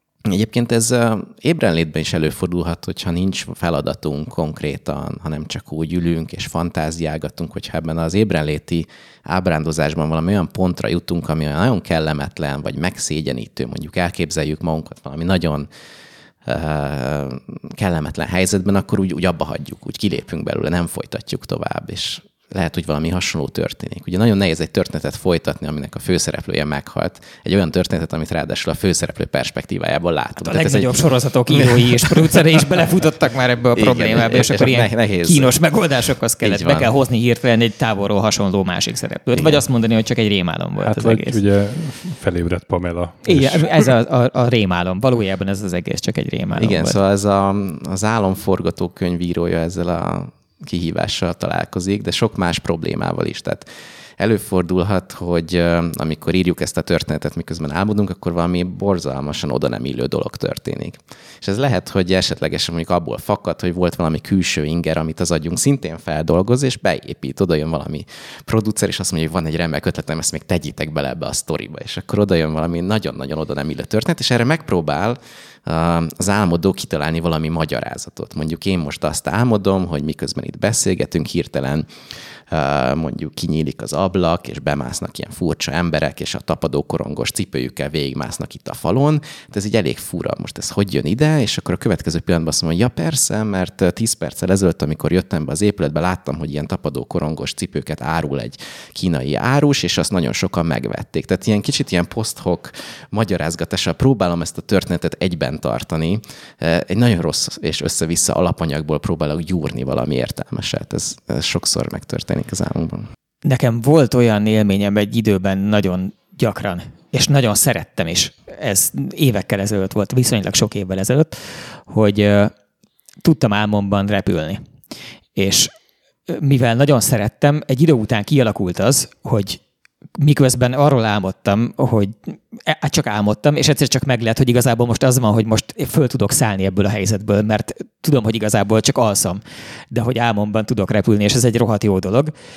Egyébként ez ébrenlétben is előfordulhat, hogyha nincs feladatunk konkrétan, hanem csak úgy ülünk és fantáziálgatunk, hogyha ebben az ébrenléti ábrándozásban valami olyan pontra jutunk, ami nagyon kellemetlen, vagy megszégyenítő, mondjuk elképzeljük magunkat valami nagyon kellemetlen helyzetben, akkor úgy, úgy abba hagyjuk, úgy kilépünk belőle, nem folytatjuk tovább, és lehet, hogy valami hasonló történik. Ugye nagyon nehéz egy történetet folytatni, aminek a főszereplője meghalt. Egy olyan történetet, amit ráadásul a főszereplő perspektívájából látunk. Hát a legnagyobb egy... sorozatok írói és produceri is belefutottak már ebbe a Igen, problémába, és, és akkor ilyen nehéz. kínos megoldásokhoz kellett. Be kell hozni hirtelen egy távolról hasonló másik szereplőt. Igen. Vagy azt mondani, hogy csak egy rémálom volt hát az egész. ugye felébredt Pamela. Igen, és... ez a, a, a rémálom. Valójában ez az egész csak egy rémálom Igen, volt. szóval ez a, az álomforgatókönyvírója ezzel a kihívással találkozik, de sok más problémával is. Tehát előfordulhat, hogy amikor írjuk ezt a történetet, miközben álmodunk, akkor valami borzalmasan oda nem illő dolog történik. És ez lehet, hogy esetlegesen mondjuk abból fakad, hogy volt valami külső inger, amit az agyunk szintén feldolgoz, és beépít, oda jön valami producer, és azt mondja, hogy van egy remek ötletem, ezt még tegyétek bele ebbe a sztoriba, és akkor oda jön valami nagyon-nagyon oda nem illő történet, és erre megpróbál az álmodó kitalálni valami magyarázatot. Mondjuk én most azt álmodom, hogy miközben itt beszélgetünk, hirtelen mondjuk kinyílik az ablak, és bemásznak ilyen furcsa emberek, és a tapadó korongos cipőjükkel végigmásznak itt a falon. De ez így elég fura. Most ez hogy jön ide? És akkor a következő pillanatban azt mondom, hogy ja persze, mert 10 perccel ezelőtt, amikor jöttem be az épületbe, láttam, hogy ilyen tapadó korongos cipőket árul egy kínai árus, és azt nagyon sokan megvették. Tehát ilyen kicsit ilyen post-hoc magyarázgatással próbálom ezt a történetet egyben tartani. Egy nagyon rossz és össze-vissza alapanyagból próbálok gyúrni valami értelmeset. Ez, ez sokszor megtörténik megjelenik az álmunkban. Nekem volt olyan élményem egy időben nagyon gyakran, és nagyon szerettem is. Ez évekkel ezelőtt volt, viszonylag sok évvel ezelőtt, hogy tudtam álmomban repülni. És mivel nagyon szerettem, egy idő után kialakult az, hogy miközben arról álmodtam, hogy e, hát csak álmodtam, és egyszer csak meg lehet, hogy igazából most az van, hogy most föl tudok szállni ebből a helyzetből, mert tudom, hogy igazából csak alszom, de hogy álmomban tudok repülni, és ez egy rohadt jó dolog.